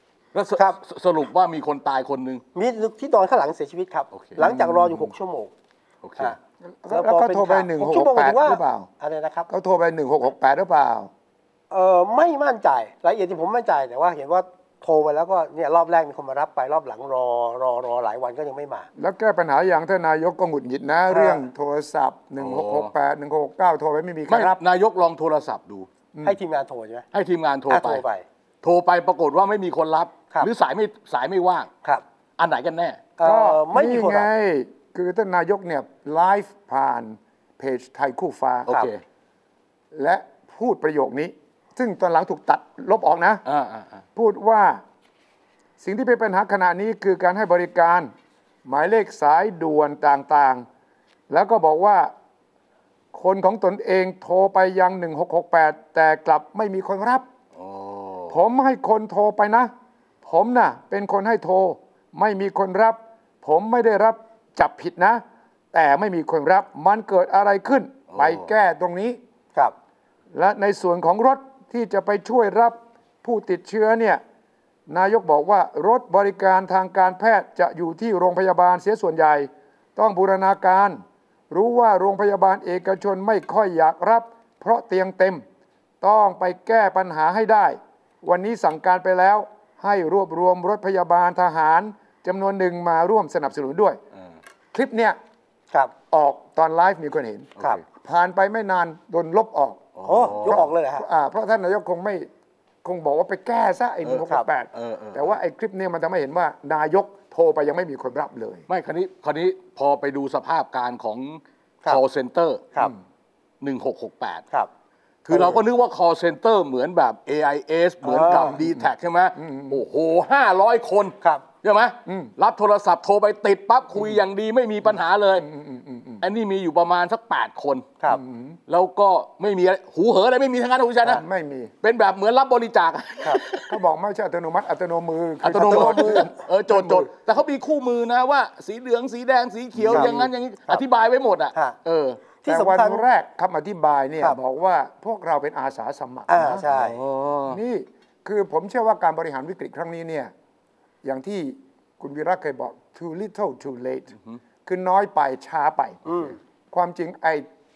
แล้วส ครับ สรุปว่ามีคนตายคนหนึ่ง มีที่นอนข้างหลังเสียชีวิตครับ โอเค หลังจากรออยู่ 6 ชั่วโมง โอเค อ่ะ แล้วแล้วก็โทรไป เนข่าว หนึ่ง กชั่วโมง หกหกแปด ถือว่า หรือเปล่า อะไรนะครับ เขาโทรไปหนึ่งหกหกแปดหรือเปล่า เออไม่มั่นใจรายละเอียดที่ผมไม่มั่นใจแต่ว่าเห็นว่าโทรไปแล้วก็เนี่ยรอบแรกมีคนมารับไปรอบหลังรอรอรอหลายวันก็ยังไม่มา แล้วแก้ปัญหาอย่างท่านนายกก็หงุดหงิดนะ เรื่องโทรศัพท์หนึ่งหกหกแปดหนึ่งหกเก้าโทรไปไม่มีใคร ไม่ รับ นายกลองโทรศัพท์ดู ให้ทีมงานโทรใช่ไหม ให้ทีมงานโทร อ่ะโทไปรไป โทรไปปรากฏว่าไม่มีคนรับ ครับ หรือสายไม่สายไม่ว่าง ครับ อันไหนกันแน่ เอ่ ก็ อไม่มีคน ไง รับ คือท่านนายกเนี่ยไลฟ์ผ่านเพจไทยคู่ฟ้า โอเค และพูดประโยคนี้ ซึ่งตอนหลังถูกตัดลบออกนะ อ่าอ่าอ่า พูดว่าสิ่งที่เป็นปัญหาขณะนี้คือการให้บริการหมายเลขสายด่วนต่างๆ แล้วก็บอกว่าคนของตนเองโทรไปยัง 1668 แต่กลับไม่มีคนรับ โอ้ ผมให้คนโทรไปนะ ผมน่ะ เป็นคนให้โทร ไม่มีคนรับ ผมไม่ได้รับจับผิดนะ แต่ไม่มีคนรับ มันเกิดอะไรขึ้น ไปแก้ตรงนี้ ครับ และในส่วนของรถที่จะไปช่วยรับผู้ติดเชื้อเนี่ยนายกบอกว่ารถบริการทางการแพทย์จะอยู่ที่โรงพยาบาลเสียส่วนใหญ่ ต้องบูรณาการ รู้ว่าโรงพยาบาลเอกชนไม่ค่อยอยากรับ เพราะเตียงเต็ม ต้องไปแก้ปัญหาให้ได้ วันนี้สั่งการไปแล้ว ให้รวบรวมรถพยาบาลทหารจำนวนหนึ่งมาร่วมสนับสนุนด้วย อ่า คลิปเนี่ย ครับ ออกตอนไลฟ์มีคนเห็น ครับ ผ่านไปไม่นานโดนลบออก โอ้ยกออกเลยเหรอฮะ อ่าเพราะท่านนายกคงไม่คงบอกว่าไปแก้ซะไอ้หนึ่งหก ครับ แปด เออเออ แต่ว่าไอ้คลิปเนี่ยมันทำให้เห็นว่านายกโทรไปยังไม่มีคนรับเลย ไม่คันนี้คันนี้พอไปดูสภาพการของ ครับ call center ครับ หนึ่งหกหกแปด ครับ คือเราก็นึกว่า call center เหมือนแบบ AIS เหมือนกับ อ่า d t แทใช่ไหมโอ้โหห้าร้อยคน ครับ ใช่ไหม อืม รับโทรศัพท์โทรไปติดปั๊บคุยอย่างดีไม่มีปัญหาเลย อันนี้มีอยู่ประมาณสัก 8 คน ครับ แล้วก็ไม่มีอะไรหูเหออะไรไม่มีทั้งนั้นนะคุณชัยนะ ไม่มี เป็นแบบเหมือนรับบริจาค ครับ เขาบอกไม่ใช่อัตโนมัติอัตโนมือคื อัตโนมัติ อ เออโจทย์โจทย์แต่เขามีคู่มือนะว่า สีเหลืองสีแดงสีเขียวอย่างนั้นอย่างนี้อธิบายไว้หมดอ่ะ ฮะ เออ ที่ แต่ สำ วัน คัญ แรกคำอธิบายเนี่ย ครับ บอกว่าพวกเราเป็นอาสาสมัคร อ่า นะ ใช่ นี่คือผมเชื่อว่าการบริหารวิกฤตครั้งนี้เนี่ยอย่างที่คุณวีระเคยบอก too little too late คือน้อยไปช้าไป อืม ความจริงไอ้